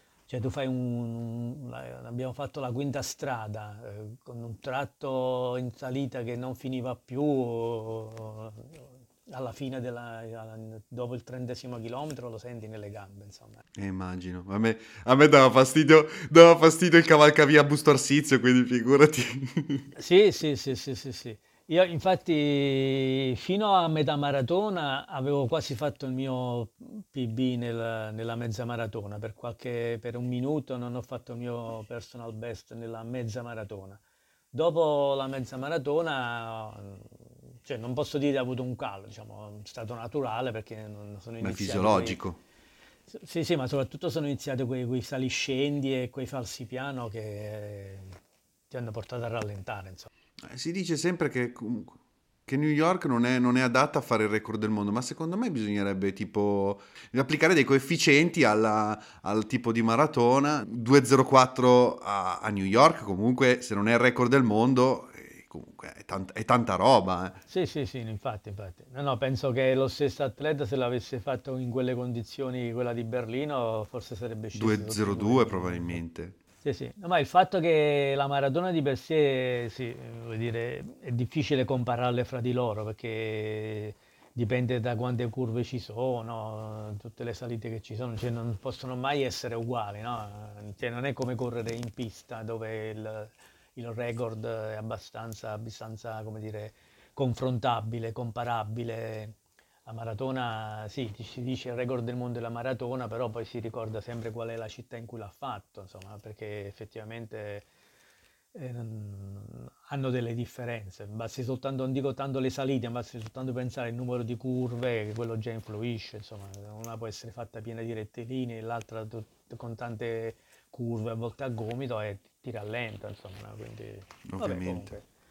cioè tu fai un, abbiamo fatto la quinta strada eh, con un tratto in salita che non finiva più alla fine della, dopo il trentesimo chilometro lo senti nelle gambe insomma. Eh, immagino, a me, a me dava, fastidio, dava fastidio il cavalcavia a Busto Arsizio quindi figurati. sì, sì, sì, sì, sì, sì. Io infatti fino a metà maratona avevo quasi fatto il mio PB nel, nella mezza maratona, per, qualche, per un minuto non ho fatto il mio personal best nella mezza maratona. Dopo la mezza maratona, cioè non posso dire che ho avuto un calo, diciamo, è stato naturale perché non sono iniziato... Ma è fisiologico. Quei, sì, sì, ma soprattutto sono iniziati quei, quei saliscendi e quei falsi piano che ti hanno portato a rallentare, insomma. Eh, si dice sempre che, che New York non è, non è, adatta a fare il record del mondo, ma secondo me bisognerebbe tipo applicare dei coefficienti alla, al tipo di maratona. 2.04 a, a, New York, comunque, se non è il record del mondo, eh, comunque è tanta, è tanta roba. Eh. Sì, sì, sì, infatti, infatti. No, no, penso che lo stesso atleta, se l'avesse fatto in quelle condizioni, quella di Berlino, forse sarebbe sceso. 2.02 probabilmente. Sì, sì. No, ma il fatto che la maratona di per sé, sì, dire, è difficile compararle fra di loro perché dipende da quante curve ci sono, tutte le salite che ci sono, cioè non possono mai essere uguali, no? Cioè non è come correre in pista dove il, il record è abbastanza, abbastanza, dire, confrontabile, comparabile la maratona, sì, si dice il record del mondo della maratona, però poi si ricorda sempre qual è la città in cui l'ha fatto, insomma, perché effettivamente eh, hanno delle differenze. Basti soltanto, non dico tanto le salite, ma basti soltanto pensare al numero di curve, che quello già influisce, insomma, una può essere fatta piena di rettilinei, l'altra con tante curve, a volte a gomito e ti rallenta, insomma, quindi... Ovviamente. Vabbè,